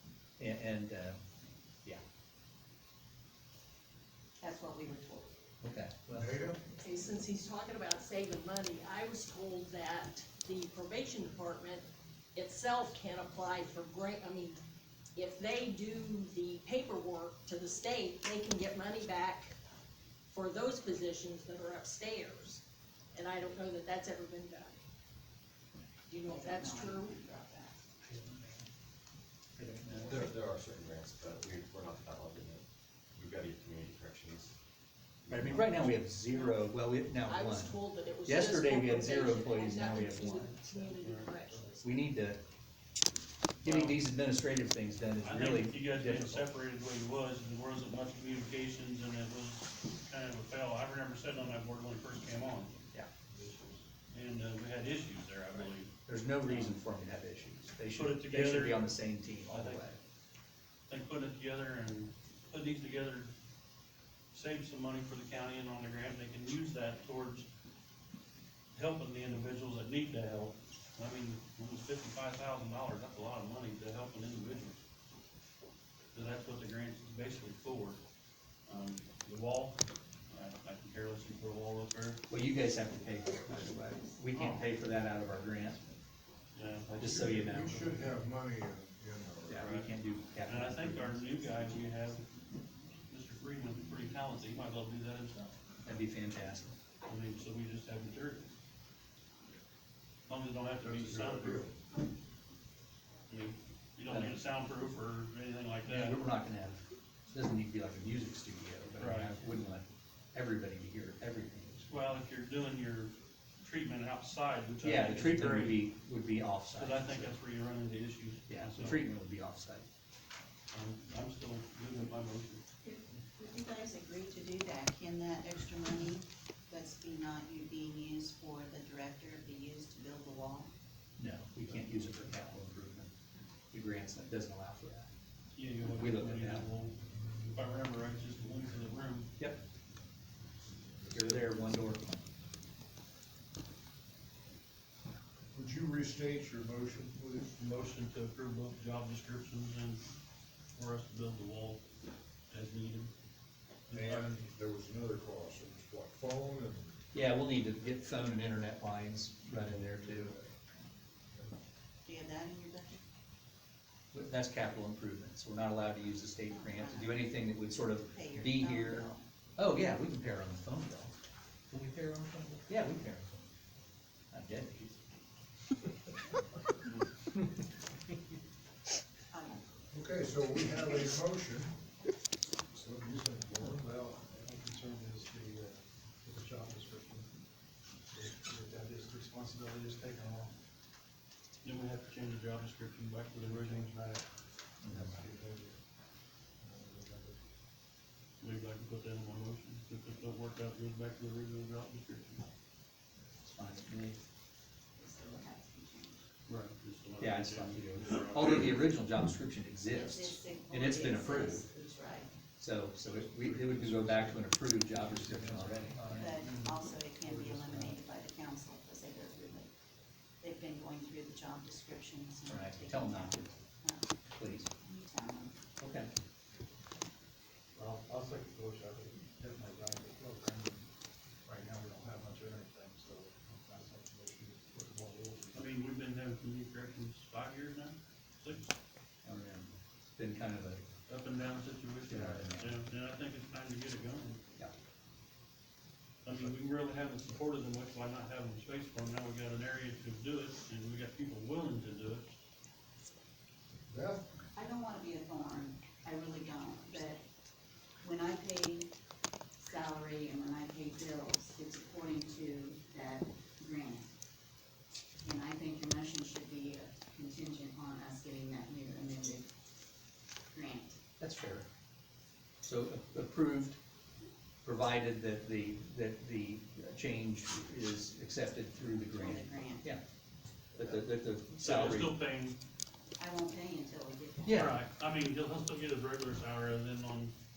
A- And, uh, That's what we were told. okay, well, There you go. Okay, since he's talking about saving money, I was told that the probation department itself can apply for grant, I mean, if they do the paperwork to the state, they can get money back for those positions that are upstairs. And I don't know that that's ever been done. Do you know if that's true? I don't know. There, there are certain grants, but we, we're not developing it. We've got to get community corrections. But I mean, right now we have zero, well, we have now I one. was told that it was just Yesterday, we had zero probation and employees, now we nothing have to do with one, so. Community corrections. We need to, getting these administrative things done I is really think if you guys didn't difficult. separated the way you was, and there wasn't much communications, and it was kind of a fail. I remember sitting on that board when it first came on. Yeah. And, uh, we had issues there, I believe. There's no reason for them to have issues. They Put should, it they should be on together. the same team all the way. They put it together and put these together, save some money for the county and on the grant, they can use that towards helping the individuals that need the help. I mean, it was fifty-five thousand dollars, that's a lot of money to help an individual. So that's what the grant is basically for. Um, the wall, I, I can care less if you put a wall up there, Well, you guys have to pay for it, by the way. We Oh. can't pay for that out of our grant, yeah. just so you know. We should have money in, in Yeah, our. we can't do capital. And I think our new guy we have, Mr. Freeman's pretty talented, he might be able to do that himself. That'd be fantastic. I mean, so we just have materials. As long as it don't have to be That's a good soundproof, deal. I mean, you don't need a soundproof or anything like Yeah, that. but we're not gonna have, it doesn't need to be like a music studio, but I mean, I wouldn't want everybody to hear everything. Well, if you're doing your treatment outside, which I Yeah, think the is treatment would great, be, would be offsite. Cause I think that's where you run into issues. Yeah, the So, treatment would be offsite. I'm, I'm still good with my motion. If if you guys agree to do that, can that extra money that's be not you being used for the director be used to build the wall? No, we can't use it for capital improvement. The grants, that doesn't allow for that. Yeah, you look. We looked at you that. know, If I remember right, just the one for the room, Yep. You're there, one door. Would you restate your motion, please? motion to approve both job descriptions and for us to build the wall as needed. And there was another cost, it was what, phone and, Yeah, we'll need to get phone and internet lines run in there too. Do you have that in your budget? But That's capital improvements. We're not allowed to use the state grant to do anything that would sort of Pay your be phone here. bill. Oh, yeah, we can pair on the phone bill. Can we pair on the phone bill? Yeah, we can pair on the phone. bill. I'm dead. I don't know. okay, so we have a motion. What do you think, Warren? Well, my concern is the, uh, with the job description, that- that is the responsibility is taken on, Then we have to change the job description back to the original, change that. That's the behavior. Uh, maybe I can put that in my motion, if it don't work out, goes back to the original job description. It's fine with me. It still has to be changed. Right. just allow Yeah, it's it fine to- Oh. with you. Although the original job description This exists, thing and it's been already approved. exists, Right, So, so it, we, it would go back to an approved job description already. but also it can be eliminated by the council as they go through it. They've been going through the job descriptions and. All right, taking tell them not to, down. No, please. Uh, you tell them. Okay. Well, I'll second the motion, I think definitely right, but well, granted, right now we don't have much of anything, so I second the motion, put the ball I mean, we've been having community corrections five years now, six, Um, It's been kind of a, up and down situation, Yeah. and, and I think it's time to get it going. Yeah. I mean, we really haven't supported them much by not having the space for them, now we got an area to do it, and we got people willing to do it. Beth? I don't wanna be a thorn, I really don't, but when I pay salary and when I pay bills, it's according to that grant. And I think your motion should be contingent on us getting that new amended grant. that's fair. So a- approved, provided that the, that the change is accepted through the for grant. The grant, Yeah. That the, that the So we're salary, still paying, I won't pay until we get that. Yeah. right, I mean, he'll, he'll still get his regular salary, and then on,